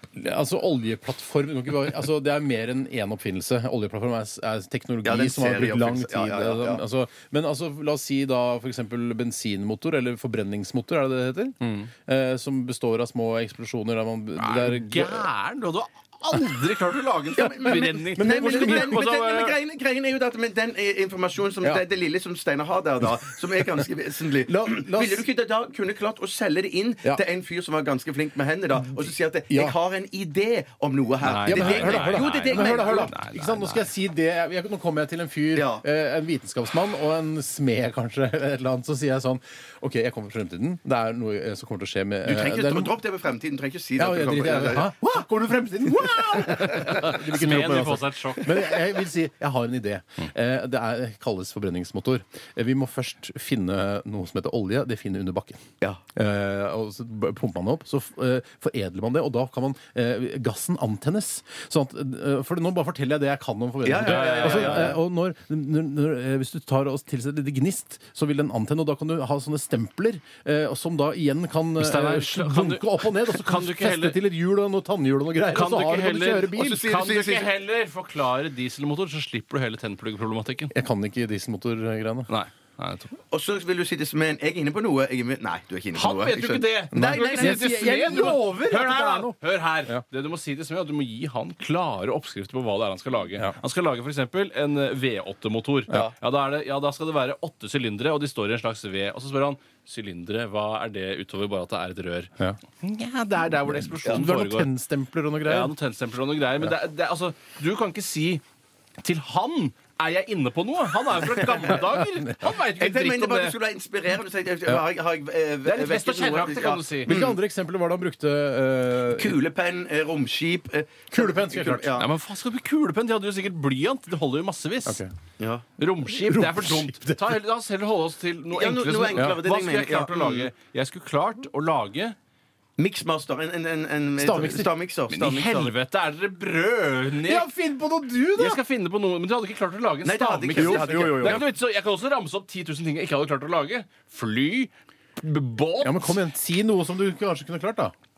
Altså oljeplattform du kan ikke bare, altså, Det er mer enn én oppfinnelse. Oljeplattform er, er teknologi Ja, det er en som har brukt lang serieoppfinnelse. tid. Ja, ja, ja, ja. Altså, men altså, la oss si da f.eks. bensinmotor, eller forbrenningsmotor, er det det det heter? Mm. Eh, som består av små eksplosjoner der man Er du det er- gæren? Du hadde aldri klart å lage en forbrenning. Nei, men, Hvor men, skal men, du- men, Og så men, men bare- greien, greien er jo det at men, den eh, informasjonen som Ja. det, det lille som Steinar har der, da, som er ganske vesentlig La- la oss- Ville du ikke da kunne klart å selge det inn Ja. til en fyr som var ganske flink med hendene, da, og så si at det, Ja. 'jeg har en idé om noe her'? Nei, Det er men det jeg hør da, mener. hør da. Jo, det er det jeg Men hør da, mener. hør da. Nei, nei, Ikke sant? Nå skal jeg si det. Jeg, jeg, nå kommer jeg til en fyr, Ja. eh, en vitenskapsmann og en smed kanskje, eller et eller annet, så sier jeg sånn OK, jeg kommer fra fremtiden. Det er noe eh, som kommer til å skje med Du trenger eh, det ikke er dro- noe- dropp det med fremtiden. Du trenger ikke si det. Ja, at du jeg kommer- driter i det. Hæ? Hva? Kommer du fremtiden? Wow! Du vil ikke tro på Smeden det, vil få altså. seg et sjokk. Men jeg- jeg vil si jeg har en idé. Eh, Det er, kalles forbrenningsmotor. Eh, Vi må først finne noe som heter olje. Det finner vi under bakken. Ja. Eh, og så b- pumper man det opp, så f- eh, foredler man det, og da kan man eh, gassen antennes. Sånn at, eh, for nå bare forteller jeg det jeg kan om forbrenningsmotor. Ja, ja, ja, ja, Altså, ja, ja. eh, og når, når, når, eh, hvis du tar og tilsetter et lite gnist, så vil den antenne, og da kan du ha sånne stempler eh, og som da igjen kan eh, Steinar, sl- kan du- dunke opp og ned, og så kan kan du du ikke feste heller- til et hjul og noe tannhjul og noe greier. Kan du og så ikke har du kan du heller, kjøre bil. og så kan du ikke heller forklare dieselmotor, så slipper du hele tennpluggproblematikken. Jeg kan ikke dieselmotorgreiene. Nei. Nei, jeg tror- Og så vil du si til Smeen 'jeg er inne på noe'. Jeg er med. Nei, du er ikke inne på Han noe. vet Jeg jo ikke skjønner. det! Nei, nei, nei, jeg sier- jeg lover Hør at det her, da! er noe. Hør her. Det du må si til Smee, er at du må gi han klare oppskrifter på hva det er han skal lage. Han skal lage f.eks. en eh, V8-motor. Ja. da er det, ja, da skal det være åtte sylindere, og de står i en slags V. Og så spør han sylindere, hva er det utover bare at det er et rør? Ja. Nja, det er der hvor eksplosjonen Du har noen foregår. tennstempler og noe Ja, greier. noen tennstempelet og noen greier. Men det, er- det, er- altså, du kan ikke si til han er jeg inne på noe? Han er jo fra gamle dager! Han veit jo Jeg ikke en dritt tenkte om bare du det. skulle være inspirerende. Så tenkte jeg, har jeg, har jeg, eh, Det er litt vest og vekket noe? kjerreaktig, kan du si. Hvilke andre eksempler var det han brukte? eh, Kulepenn, eh, romskip eh, Kulepenn, skal jeg klart. Ja. Nei, men faen, skal du bli kulepenn? De hadde jo sikkert blyant. Det holder jo massevis. Ok. Ja. Romskip, det er for dumt. Romskip, det- Ta, heller- la oss heller holde oss til noe Ja, no- enklere. noe som- enklere, det er det Hva skulle jeg jeg mener, klart ja. å lage? Jeg skulle klart å lage Mixmaster. En, en, en, en eh, Stavmikser. stavmikser. Men i stavmikser. helvete, er dere brødne? Ja, finn på noe du, da! Jeg skal finne på noe, men du hadde ikke klart å lage en Nei, det hadde ikke- stavmikser. det hadde ikke- Jo, jo, jo. Det er ikke noe vits i å- Jeg kan også ramse opp 10 000 ting jeg ikke hadde klart å lage. Fly, b- båt Ja, men kom igjen, Si noe som du kanskje kunne klart, da.